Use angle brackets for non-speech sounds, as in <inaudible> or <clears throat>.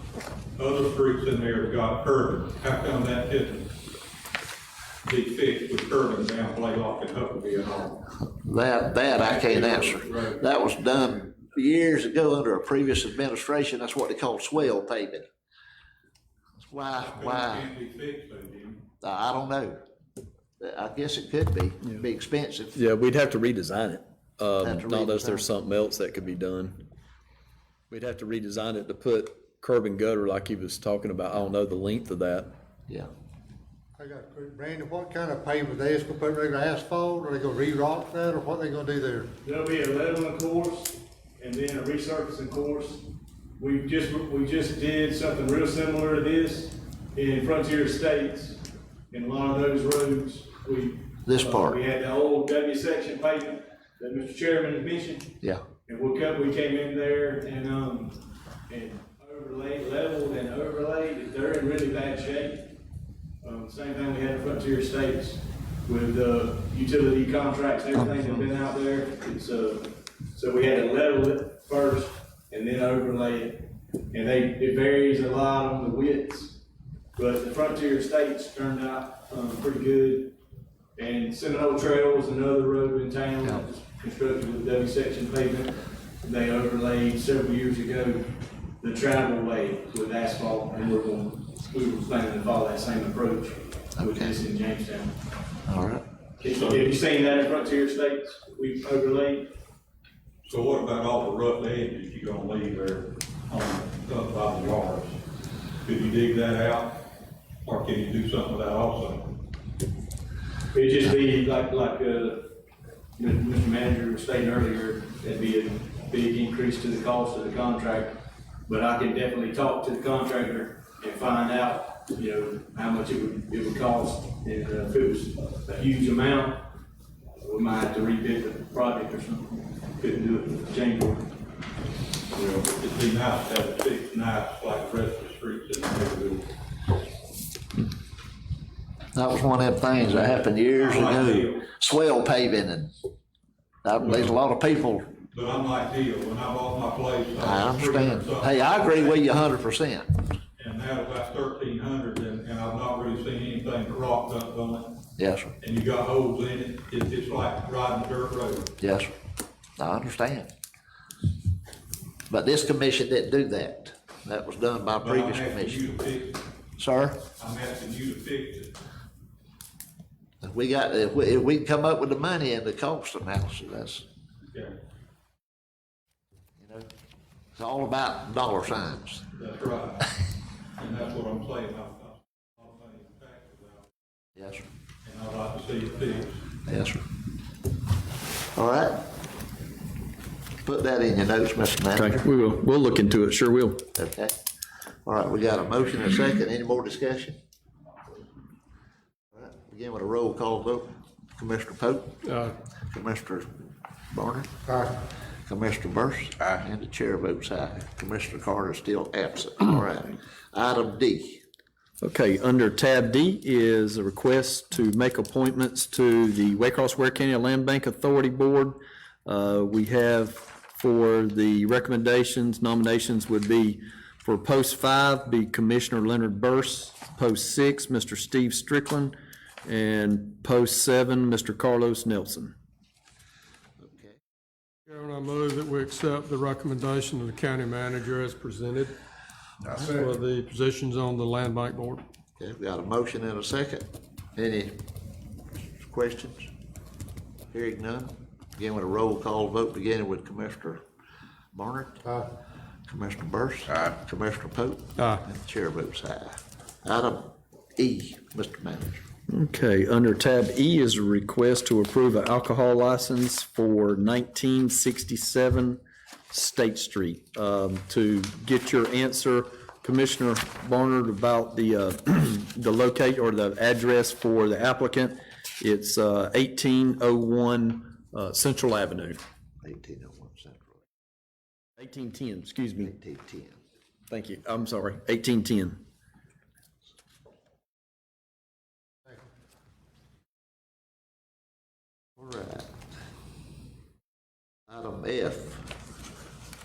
other streets in there have got curbing. How come that didn't be fixed with curbing down Blaylock and Huckabee and all? That, that I can't answer. Right. That was done years ago under a previous administration. That's what they called swell paving. That's Why, That why, can't be fixed, though, Jim. I don't know. I guess it could be, It'd be expensive. Yeah, we'd have to redesign it, Have to um, not unless redesign. there's something else that could be done. We'd have to redesign it to put curb and gutter like he was talking about, I don't know the length of that. Yeah. I got a quick, Brandon, what kind of pavement, they just gonna put regular asphalt, or they gonna re-rock that, or what they gonna do there? There'll be a leveling course and then a resurfacing course. We just, we just did something real similar to this in Frontier States. In a lot of those roads, we. This uh, part. We had the old W section pavement that Mr. Chairman mentioned. Yeah. And we cut, we came in there and, um, and overlaid, leveled and overlaid, they're in really bad shape. Um, same thing we had in Frontier States with, uh, utility contracts, everything that's been out there, it's, uh, so we had to level it first and then overlay it. And they, it varies a lot on the widths, but the Frontier States turned out, um, pretty good. And Seminole Trail was another road in town that was constructed with W section pavement. They overlaid several years ago the travel way with asphalt and we're going, we were planning to follow that same approach with this in Jamestown. All right. Have you- have you seen that in Frontier States? We've overlaid. So what about all the rough edges you gonna leave there on, up by the yards? Could you dig that out? Or can you do something with that also? It'd just be like, like, uh, Mr. Manager was stating earlier, it'd be a big increase to the cost of the contract. But I can definitely talk to the contractor and find out, you know, how much it would, it would cost. And uh, if it was a huge amount, we might have to rebid the project or something. Couldn't do it with the change order. Well, it'd be nice to have it fixed nice like the rest of the streets in the neighborhood. That was one of them things that happened years ago. Swell paving and uh, there's a lot of people, But I'm like Neil, when I bought my place. was I three understand. hundred something. Hey, I agree with you hundred percent. And now it's about thirteen hundred and, and I've not really seen anything but rock up on Yes, sir. it. And you got holes in it, it's, it's like riding a dirt road. Yes, sir. I understand. But this commission didn't do that. That was done by a But I'm previous asking commission. you to fix, it. Sir, I'm asking you to fix it. if we got, if we, if we can come up with the money and the cost analysis, that's, Okay, you know, it's all about dollar signs. that's right. And that's what I'm saying, I'm, I'm, I'm paying taxes out, Yes, sir. and I'd like to see it fixed. Yes, sir. All right. Put that in your notes, Mr. Manager. we will, we'll look into it, sure will. Okay. All right, we got a motion and a second. Any more discussion? All right, Begin with a roll call vote. Commissioner Pope? Commissioner Barnard? Aye. Commissioner Burris? And the chair votes aye. Commissioner Carter is still absent. All right. Item D. Okay, under tab D is a request to make appointments to the Waycross Ware County Land Bank Authority Board. Uh, we have for the recommendations, nominations would be for post five, be Commissioner Leonard Burse, post six, Mr. Steve Strickland, and post seven, Mr. Carlos Nelson. Chairman, I move that we accept the recommendation of the county manager as presented for the positions on the land bank board. Okay, we got a motion and a second. Any questions? Hearing none. Begin with a roll call vote, beginning with Commissioner Barnard. Aye. Commissioner Burris. Commissioner Pope. Aye. And the chair votes aye. Item E, Mr. Manager. Okay, under tab E is a request to approve an alcohol license for nineteen sixty-seven State Street. Um, to get your answer, Commissioner Barnard, about the, uh, <clears throat> the locate or the address for the applicant, it's, uh, eighteen oh one, uh, Central Avenue. Eighteen oh one Central, Eighteen ten, excuse me, eighteen ten. thank you, I'm sorry, eighteen ten. All right. Item F,